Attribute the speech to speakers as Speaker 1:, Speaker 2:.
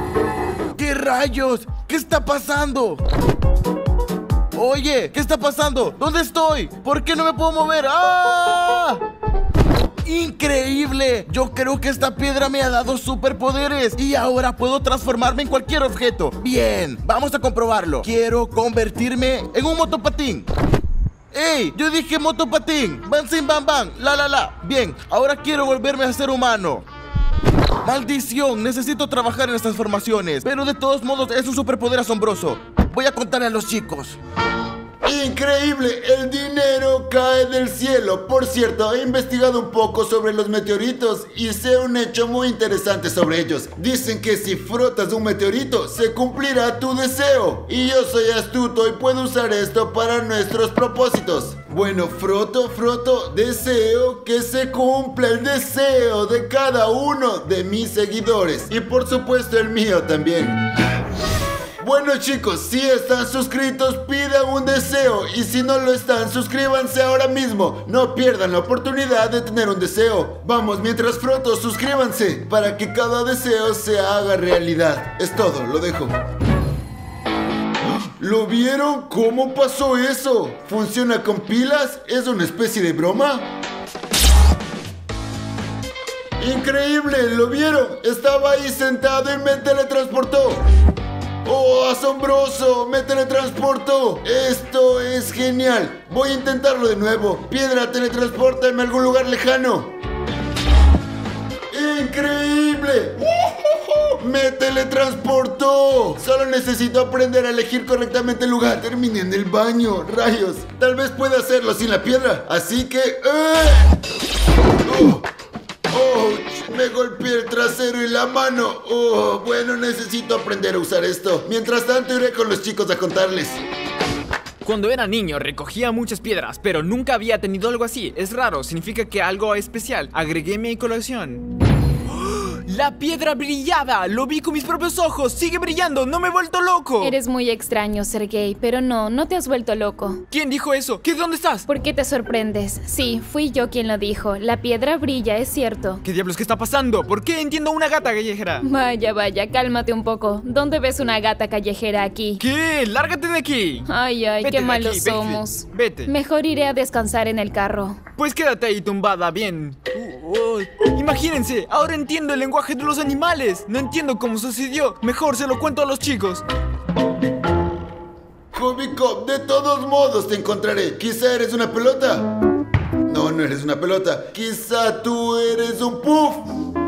Speaker 1: ¿Qué rayos? ¿Qué está pasando? Oye, ¿qué está pasando? ¿Dónde estoy? ¿Por qué no me puedo mover? ¡Ah! ¡Increíble! Yo creo que esta piedra me ha dado superpoderes y ahora puedo transformarme en cualquier objeto. Bien, vamos a comprobarlo. Quiero convertirme en un motopatín. ¡Ey! Yo dije motopatín. Van sin bam bam. La la la. Bien, ahora quiero volverme a ser humano. Maldición, necesito trabajar en estas formaciones. Pero de todos modos es un superpoder asombroso. Voy a contarle a los chicos.
Speaker 2: Increíble, el dinero cae del cielo. Por cierto, he investigado un poco sobre los meteoritos y sé un hecho muy interesante sobre ellos. Dicen que si frotas un meteorito, se cumplirá tu deseo. Y yo soy astuto y puedo usar esto para nuestros propósitos. Bueno, froto, froto, deseo que se cumpla el deseo de cada uno de mis seguidores. Y por supuesto el mío también. Bueno chicos, si están suscritos pidan un deseo y si no lo están suscríbanse ahora mismo. No pierdan la oportunidad de tener un deseo. Vamos, mientras froto, suscríbanse para que cada deseo se haga realidad. Es todo, lo dejo. ¿Lo vieron? ¿Cómo pasó eso? ¿Funciona con pilas? ¿Es una especie de broma? Increíble, ¿lo vieron? Estaba ahí sentado y me teletransportó. ¡Oh, asombroso! ¡Me teletransporto! Esto es genial. Voy a intentarlo de nuevo. Piedra, teletransportame a algún lugar lejano. ¡Increíble! ¡Me teletransportó! Solo necesito aprender a elegir correctamente el lugar. Terminé en el baño, rayos. Tal vez pueda hacerlo sin la piedra. Así que... ¡eh! ¡Oh! ¡Oh! Me golpeé el trasero y la mano. Oh, bueno, necesito aprender a usar esto. Mientras tanto, iré con los chicos a contarles.
Speaker 3: Cuando era niño recogía muchas piedras, pero nunca había tenido algo así. Es raro, significa que algo especial. Agregué mi colección. La piedra brillaba, lo vi con mis propios ojos, sigue brillando, no me he vuelto loco.
Speaker 4: Eres muy extraño, Sergey, pero no, no te has vuelto loco.
Speaker 3: ¿Quién dijo eso? ¿Qué dónde estás?
Speaker 4: ¿Por qué te sorprendes? Sí, fui yo quien lo dijo. La piedra brilla, es cierto.
Speaker 3: ¿Qué diablos qué está pasando? ¿Por qué entiendo una gata callejera?
Speaker 4: Vaya, vaya, cálmate un poco. ¿Dónde ves una gata callejera aquí?
Speaker 3: ¿Qué? Lárgate de aquí.
Speaker 4: Ay, ay,
Speaker 3: Vete
Speaker 4: qué malos
Speaker 3: aquí, vete,
Speaker 4: somos.
Speaker 3: vete.
Speaker 4: Mejor iré a descansar en el carro.
Speaker 3: Pues quédate ahí tumbada, bien. Uh, oh. Imagínense, ahora entiendo el lenguaje de los animales. No entiendo cómo sucedió. Mejor se lo cuento a los chicos.
Speaker 2: Cómico, de todos modos te encontraré. Quizá eres una pelota. No, no eres una pelota. Quizá tú eres un puff.